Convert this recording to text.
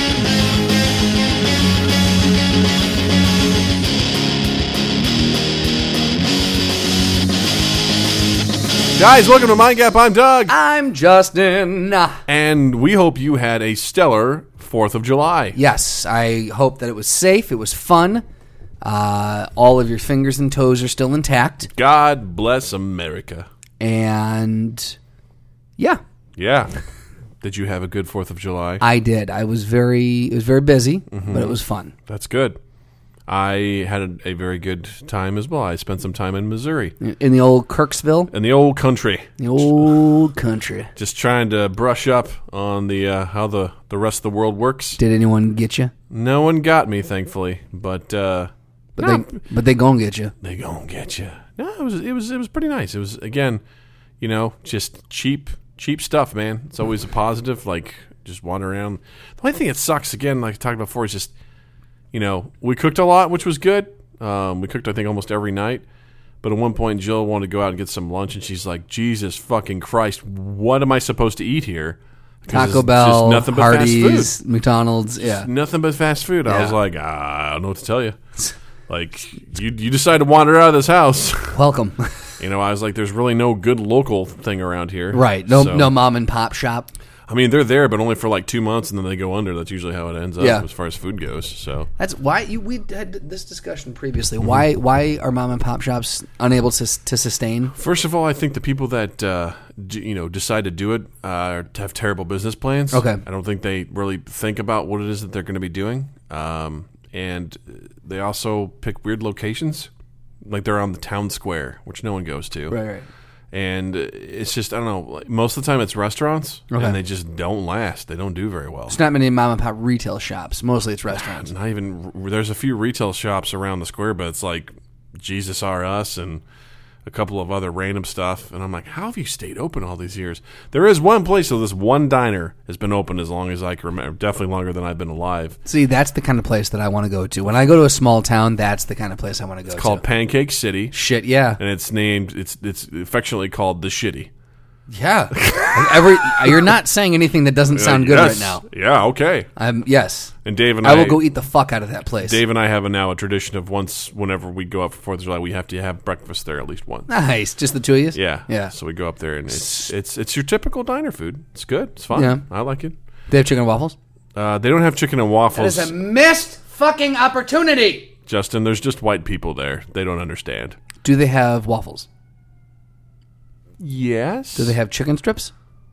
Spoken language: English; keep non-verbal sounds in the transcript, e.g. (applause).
Guys, welcome to Mind Gap. I'm Doug. I'm Justin. And we hope you had a stellar 4th of July. Yes, I hope that it was safe. It was fun. Uh, all of your fingers and toes are still intact. God bless America. And yeah, (laughs) Yeah. Did you have a good 4th of July? I did. I was very, it was very busy, Mm-hmm. but it was fun. That's good. I had a, a very good time as well. I spent some time in Missouri, In the old Kirksville, in the old country, the old country. just trying to brush up on the uh, how the, the rest of the world works. Did anyone get you? No one got me, thankfully, but uh, But they, but they gonna get you. they gonna get you. No, it was it was it was pretty nice. It was again, you know, just cheap cheap stuff, man. It's always a positive. Like just wander around. The only thing that sucks again, like I talked about before, is just you know we cooked a lot, which was good. Um, we cooked I think almost every night. But at one point, Jill wanted to go out and get some lunch, and she's like, "Jesus fucking Christ, what am I supposed to eat here?" 'Cause Taco it's just Bell, nothing but fast food. Hardee's, McDonald's. (laughs) Yeah, Nothing but fast food. I was like, "Ah, I don't know what to tell you. Like you, you decide to wander out of this house. (laughs) welcome. (laughs) You know, I was like, there's really no good local thing around here. right. No, So- no mom and pop shop. I mean, they're there, but only for like two months and then they go under. That's usually how it ends up Yeah. as far as food goes. So, That's why you, we had this discussion previously. Why why are mom and pop shops unable to s- to sustain? first of all, I think the people that, uh, d you know, decide to do it uh, have terrible business plans. Okay. I don't think they really think about what it is that they're going to be doing. Um, and they also pick weird locations. Like they're on the town square, which no one goes to. Right, right. And it's just, I don't know, like, most of the time it's restaurants and they just don't last. They don't do very well. There's not many mom and pop retail shops. Mostly it's restaurants. not even there's a few retail shops around the square but it's like jesus r us and a couple of other random stuff and i'm like how have you stayed open all these years there is one place though this one diner has been open as long as i can remember definitely longer than i've been alive See, that's the kind of place that I want to go to. When I go to a small town, that's the kind of place I want to go to. called pancake city Shit, yeah, and it's named it's it's affectionately called the shitty yeah. (laughs) Every you're not saying anything that doesn't sound good Yes. right now. yeah okay Um, yes, and dave and i, I will go eat the fuck out of that place. dave and i have a, now a tradition of once whenever we go up for fourth of july we have to have breakfast there at least once Nice, just the two of you. Yeah. yeah. So we go up there and it's it's it's your typical diner food. It's good. It's fine. Yeah. I like it. They have chicken and waffles. Uh, they don't have chicken and waffles, missed fucking opportunity. Justin. There's just white people there. They don't understand. Do they have waffles? Yes. Do they have chicken strips?